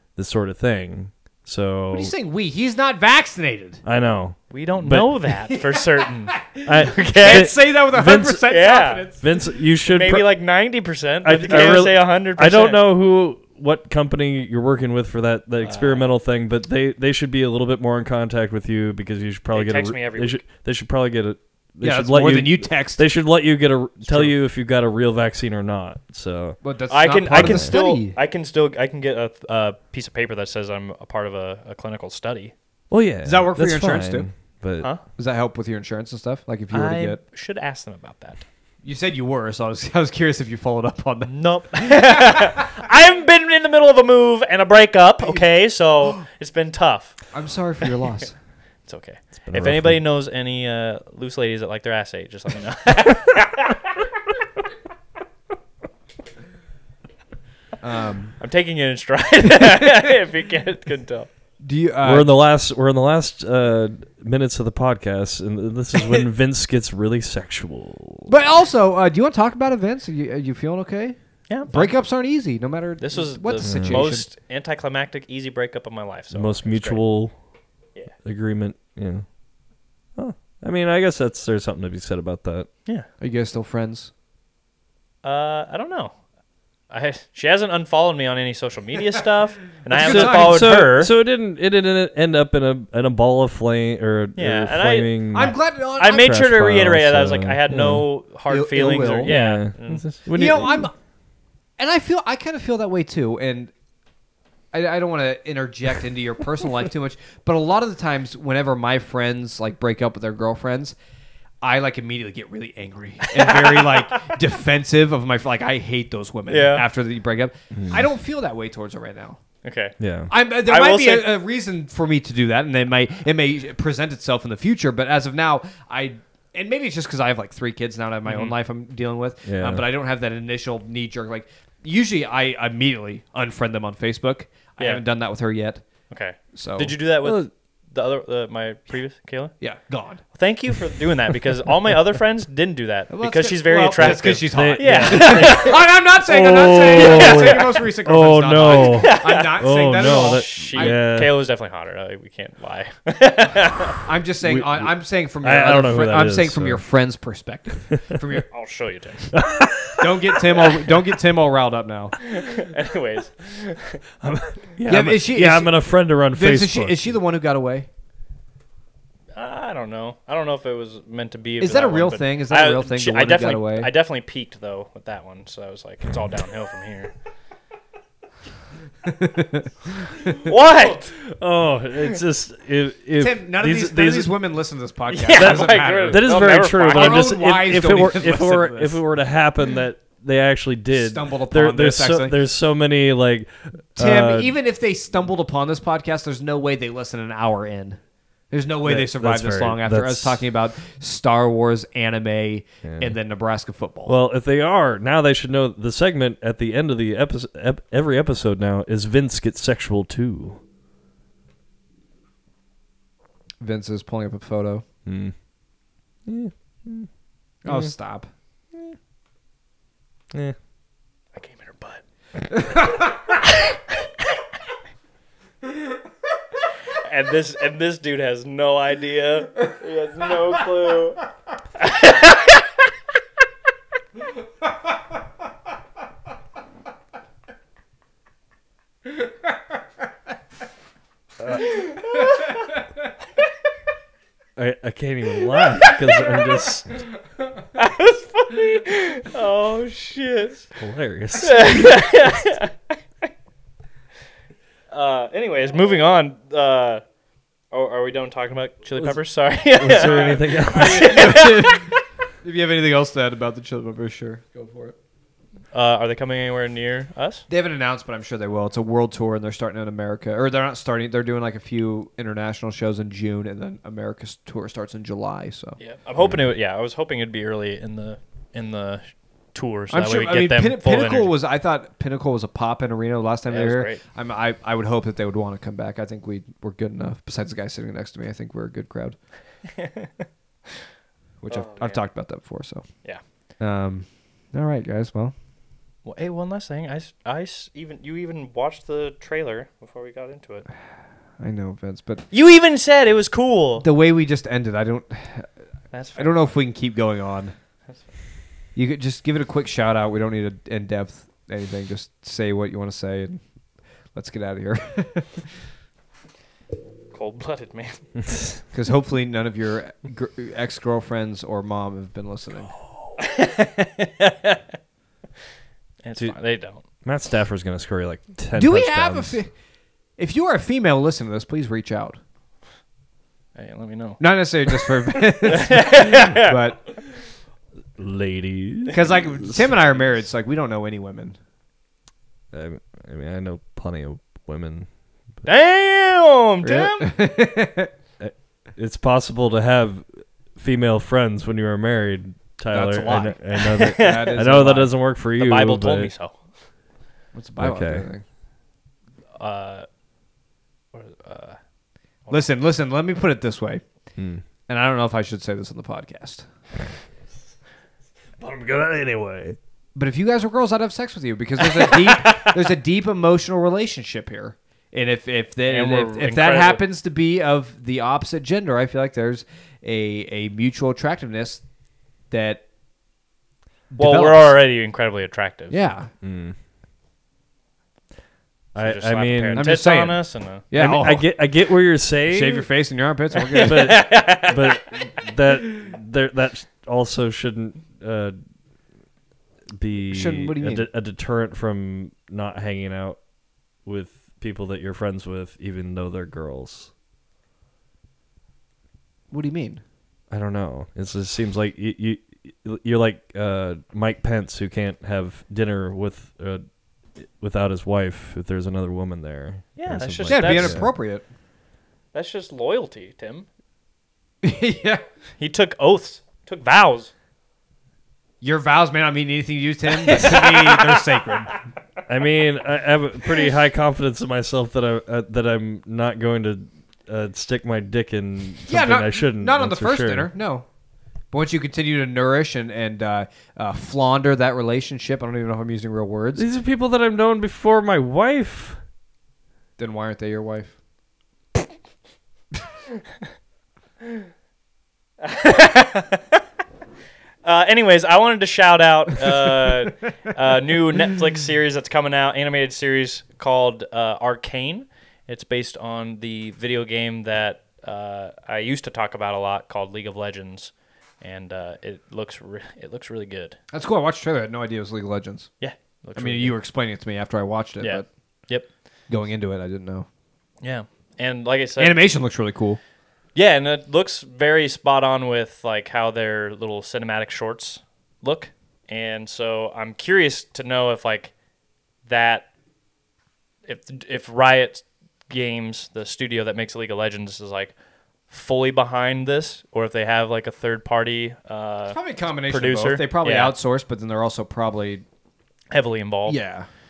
this sort of thing. So What are you saying? We? He's not vaccinated. I know. we don't but- know that for certain. I, Okay. Vin- Say that with Vince- 100 percent Yeah. confidence. Vince, you should Maybe pro- like 90 percent. I- I, I can't really, really- say 100. I don't know who what company you're working with for that, Uh, that experimental thing, but they, they should be a little bit more in contact with you because you should probably They get text a, re- me every they week. should they should probably get a they Yeah, should that's let more you, than you text. they should let you get a tell true. you if you got a real vaccine or not. So but that's I not can. part I of can the still. study. I can still. I can get a, th- a piece of paper that says I'm a part of a, a clinical study. well yeah. Does that work for your insurance, too? But Huh? Does that help with your insurance and stuff? Like if you were I to get. should ask them about that. You said you were, so I was, I was curious if you followed up on that. Nope. I haven't been in the middle of a move and a breakup. Okay, so it's been tough. I'm sorry for your loss. It's okay. been a If rough anybody one. knows any uh, loose ladies that like their ass ate, just let me know. Um, I'm taking it in stride. if you can't, couldn't tell. do you? Uh, we're in the last we're in the last uh, minutes of the podcast and this is when Vince gets really sexual. but also, uh, do you want to talk about events? Are you, are you feeling okay? Yeah. Breakups aren't easy, no matter This was what the situation. most anticlimactic, easy breakup of my life. So the most it's great. mutual Yeah. agreement, you know. Huh. I mean, I guess that's there's something to be said about that. Are you guys still friends? Uh, I don't know. I she hasn't unfollowed me on any social media stuff, and I That's haven't good sign. unfollowed so, her. So it didn't it didn't end up in a in a ball of flame or, Yeah, or and I- flaming. I'm glad. I made sure to Trash pile, reiterate that I was like so, I had no hard Ill- ill feelings. or, will. yeah, Mm. It's just- when you, know, I'm, and I feel I kind of feel that way too. And I, I don't want to interject into your personal life too much, but a lot of the times, whenever my friends like break up with their girlfriends, I like immediately get really angry and very like defensive of my like I hate those women Yeah. after the break up. I don't feel that way towards her right now. okay. yeah. I'm, uh, there I will might be say- a, a reason for me to do that, and it may it may present itself in the future. But as of now, I and maybe it's just because I have like three kids now and I have my own life I'm dealing with. Mm-hmm. Yeah. Um, but I don't have that initial knee jerk. Like usually, I immediately unfriend them on Facebook. I Yeah. haven't done that with her yet. Okay. So Did you do that with Well- the other uh, my previous Kayla? Yeah, gone. Thank you for doing that because all my other friends didn't do that that's because good. she's very Well, attractive. That's because she's hot. They- yeah. I, am not saying. I'm not saying. I'm not saying your most recent Oh girlfriend's not no. hot. I'm not saying Oh, that no, at all. that- she, Yeah. Kayla's definitely hotter. uh, We can't lie. I'm just saying. on, I'm saying from your. I- I don't other know who fri- that I'm is, saying from so. your friend's perspective. From your. I'll show you, Tim. Don't get Tim all. Don't get Tim all riled up now. Anyways, yeah, Yeah, I'm, is she- yeah, is- I'm gonna friend her on Vince, Facebook. is she, is she the one who got away? I don't know. I don't know if it was meant to be. Is for that a one, real but thing? Is that a I- real thing, she- the I one that got definitely, away? I definitely peaked though with that one, so I was like, it's all downhill from here. what? oh, it's just if, if Tim, none, of, these, none of these women listen to this podcast. Yeah, It doesn't like, matter. that is They'll very never true. find But it. I'm Our just own if, wives if it don't were even if it listen were to if this. it were to happen that they actually did Stumbled upon there, this, there's so, actually. there's so many like Tim, uh, even if they stumbled upon this podcast, there's no way they listen an hour in. There's no way That- they survived that's this very- long after that's- us talking about Star Wars anime and then Nebraska football. Well, if they are now, they should know the segment at the end of the episode. Ep- every episode now is Vince gets sexual too. Vince is pulling up a photo. Oh, stop. Yeah. I came in her butt. and this and this dude has no idea. He has no clue. I, I can't even laugh because I'm just Oh shit. hilarious. Uh, anyways, moving on. Uh, oh, are we done talking about chili peppers? Sorry. Is there anything else? If you have anything else to add about the chili peppers, sure, go for it. uh, are they coming anywhere near us? They haven't announced, but I'm sure they will. It's a world tour, and they're starting in America, or they're not starting. They're doing like a few international shows in June, and then America's tour starts in July. So Yeah, I'm hoping it. Yeah, I was hoping it'd be early in the in the tour, so I'm that sure. way we I get mean, them Pin- full of Pinnacle energy. was. I thought Pinnacle was a pop in arena last time Yeah, they it were was here. great. I'm, I I would hope that they would want to come back. I think we were good enough. Besides the guy sitting next to me, I think we're a good crowd. Which I've, Oh, I've man. talked about that before. So Yeah. Um. All right, guys. Well, Well, hey, one last thing. I, s- I s- even you even watched the trailer before we got into it. I know Vince, but You even said it was cool. the way we just ended, I don't. That's fair. I don't know if we can keep going on. That's fine. You could just give it a quick shout out. We don't need a in depth anything. Just say what you want to say and let's get out of here. Cold blooded man. Because hopefully none of your ex girlfriends or mom have been listening. It's Dude. fine. They don't. Matt Stafford's gonna score you like ten. Do we have touchdowns. a? Fe- if you are a female listening to this, please reach out. Hey, let me know. Not necessarily just for, but lady? because like Tim and I are married, so like we don't know any women. I, I mean, I know plenty of women. Damn, Tim. Really? It's possible to have female friends when you are married, Tyler. That's a I lie. kn- I know that, That is I a know that lie. doesn't work for you. The Bible told but- me so. What's the Bible? Okay. Okay. Uh, or, uh, Listen, listen. Let me put it this way, Hmm. and I don't know if I should say this on the podcast. But I'm gonna anyway. But if you guys were girls, I'd have sex with you because there's a deep there's a deep emotional relationship here. And if if the, And we're if, if that incredible. happens to be of the opposite gender, I feel like there's a a mutual attractiveness that well, we're develops. already incredibly attractive. yeah So I, just slap a I mean, pair of I'm tits just saying. on us and uh, yeah. I, mean, oh, I get I get where you're saying. shave your face and your armpits. and we're good. but but that there that also shouldn't uh, be Shouldn't- what do you a, mean? de- a deterrent from not hanging out with people that you're friends with, even though they're girls. what do you mean? I don't know. It just seems like you, you you're like uh, Mike Pence who can't have dinner with uh, without his wife if there's another woman there. Yeah, or that's something just- Yeah, like it'd be that. that's- inappropriate. that's just loyalty, Tim. yeah, He took oaths, took vows. your vows may not mean anything to you, Tim, but to me they're sacred. I mean, I have a pretty high confidence in myself that I uh, that I'm not going to uh, stick my dick in something yeah, not, I shouldn't. Not on the that's for first sure. dinner, no. But once you continue to nourish and and uh, uh, launder that relationship, I don't even know if I'm using real words. These are people that I've known before my wife. Then why aren't they your wife? Uh, anyways, I wanted to shout out uh, a new Netflix series that's coming out, animated series called uh, Arcane. It's based on the video game that uh, I used to talk about a lot called League of Legends, and uh, it looks re- it looks really good. That's cool. I watched the trailer. I had no idea it was League of Legends. Yeah, it looks I mean, really you were explaining it to me after I watched it, good. yeah, but yep, going into it, I didn't know. yeah, and like I said, Animation looks really cool. Yeah, and it looks very spot on with like how their little cinematic shorts look. And so I'm curious to know if like that if if Riot Games, the studio that makes League of Legends is like fully behind this or if they have like a third party uh Probably a combination of Producer? both. They probably Yeah. outsource, but then they're also probably heavily involved. yeah.